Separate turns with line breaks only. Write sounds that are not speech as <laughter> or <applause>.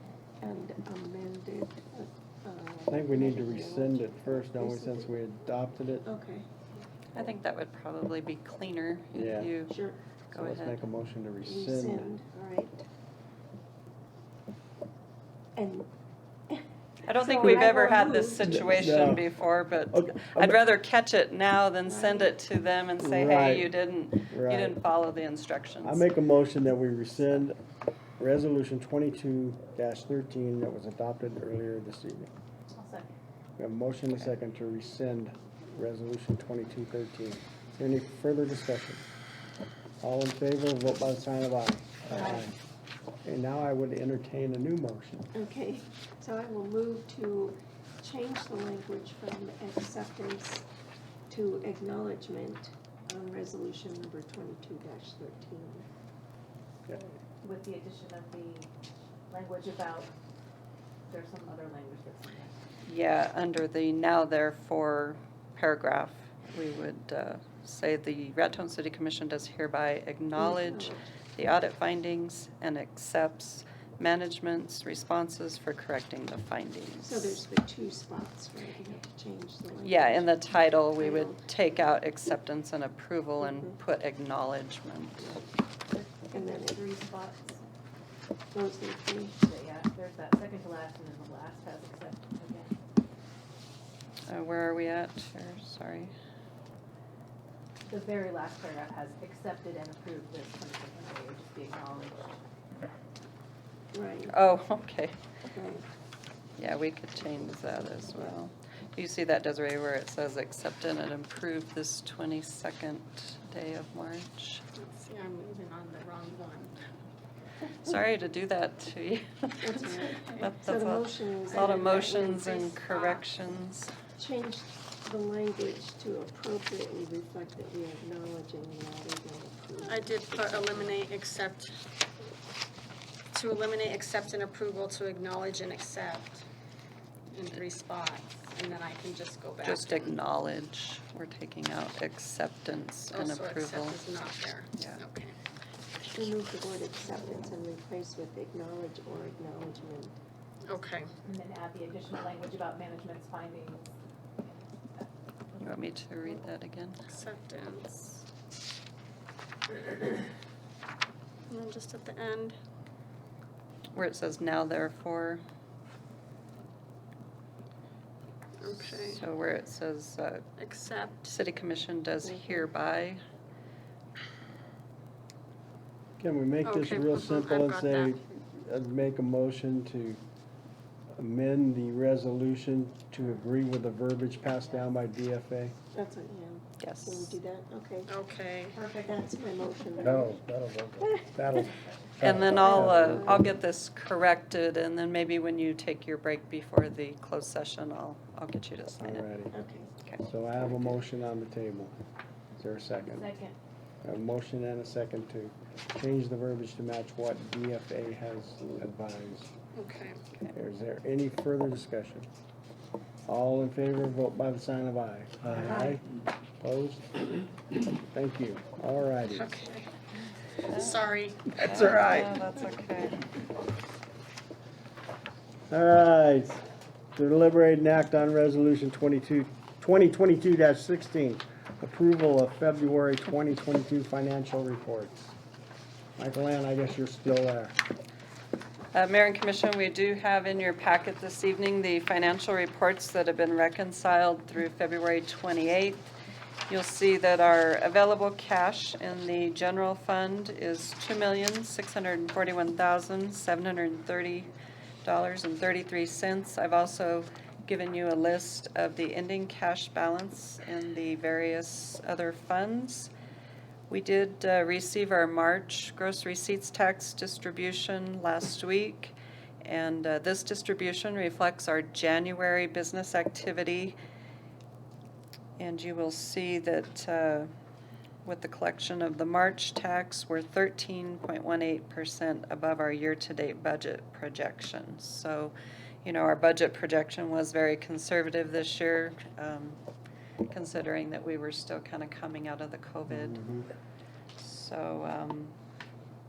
and amended, uh.
I think we need to rescind it first, don't we, since we adopted it?
Okay,
I think that would probably be cleaner
Yeah.
if you
sure,
go
So let's
ahead.
make a motion to rescind.
rescind, all right. And.
I don't think
So
we've
I
ever
will
had this
move.
No.
situation before, but
Okay,
I'd
okay.
rather catch it now than send
Right.
it to them and say,
Right.
hey, you didn't, you
Right.
didn't follow the instructions.
I make a motion that we rescind resolution twenty-two thirteen that was adopted earlier this evening. We have a motion and a second to rescind resolution twenty-two thirteen. Is there any further discussion? All in favor, vote by the sign of aye.
Aye.
And now I would entertain a new motion.
Okay, so I will move to change the language from acceptance to acknowledgement on resolution number twenty-two thirteen.
with the addition of the language about, there's some other language that's in there.
Yeah, under the now therefore paragraph, we would uh, say the Raton City Commission does hereby acknowledge the audit findings and accepts management's responses for correcting the findings.
So there's the two spots where you have to change the language.
Yeah, in the title, we would
Title.
take out acceptance and approval
Mhm.
and put acknowledgement.
And then
There's
it-
three spots,
Those are the three.
but yeah, there's that second to last, and then the last has except, again.
Uh, Where are we at? Here, Sorry.
The very last paragraph has accepted and approved this, kind of thing, and it would just be acknowledged.
right,
Oh, <laughs> okay.
right.
Yeah, we could change that as well. Do you see that, Desiree, where it says accepted and approved this twenty-second day of March?
Let's see, I'm moving on the wrong one.
Sorry to do that to you.
That's all right.
<laughs> That-
So
That's
the
all,
motion is
a lot of
mo-
motions and
Increase, uh,
corrections.
change the language to appropriately reflect that we acknowledge and rather than approve.
I did put eliminate, accept, to eliminate, accept and approval, to acknowledge and accept in three spots, and then I can just go back.
Just
and-
acknowledge, we're taking out acceptance and
Also,
approval.
accept is not there.
Yeah.
Okay.
Remove the word acceptance and replace with acknowledge or acknowledgement.
Okay,
And then add the additional language about management's findings.
You want me to read that again?
acceptance. And then just at the end,
Where it says now therefore.
okay,
So where it says, uh,
accept,
city commission does hereby,
Can we make this
Okay,
real
mhm,
simple
I've got
and say, uh, make a motion to amend the resolution to agree with the verbiage passed down by DFA?
That's what, yeah,
yes.
can we do that? Okay,
okay,
Perfect.
that's my motion.
that'll work. <laughs> That'll.
And then I'll, uh, I'll get this corrected, and then maybe when you take your break before the closed session, I'll, I'll get you to sign it.
Alrighty,
Okay.
so I have a motion on the table. Is there a second?
Second,
A motion and a second to change the verbiage to match what DFA has advised.
okay.
Is there any further discussion? All in favor, vote by the sign of aye. Aye. Opposed? Thank you. All righty.
Okay. Sorry.
That's all right.
Yeah, Oh, That's okay.
All right. Deliberate and act on resolution 22 2022-16, approval of February 2022 financial reports. Michael Ann, I guess you're still there.
Uh, Mayor and Commission, we do have in your packet this evening the financial reports that have been reconciled through February 28th. You'll see that our available cash in the general fund is $2,641,730.33. I've also given you a list of the ending cash balance in the various other funds. We did uh, receive our March gross receipts tax distribution last week, and uh, this distribution reflects our January business activity. And you will see that uh, with the collection of the March tax, we're 13.18% above our year-to-date budget projection. So, you know, our budget projection was very conservative this year, um, considering that we were still kind of coming out of the
Mm-hmm.
COVID.
Mhm.
So, um,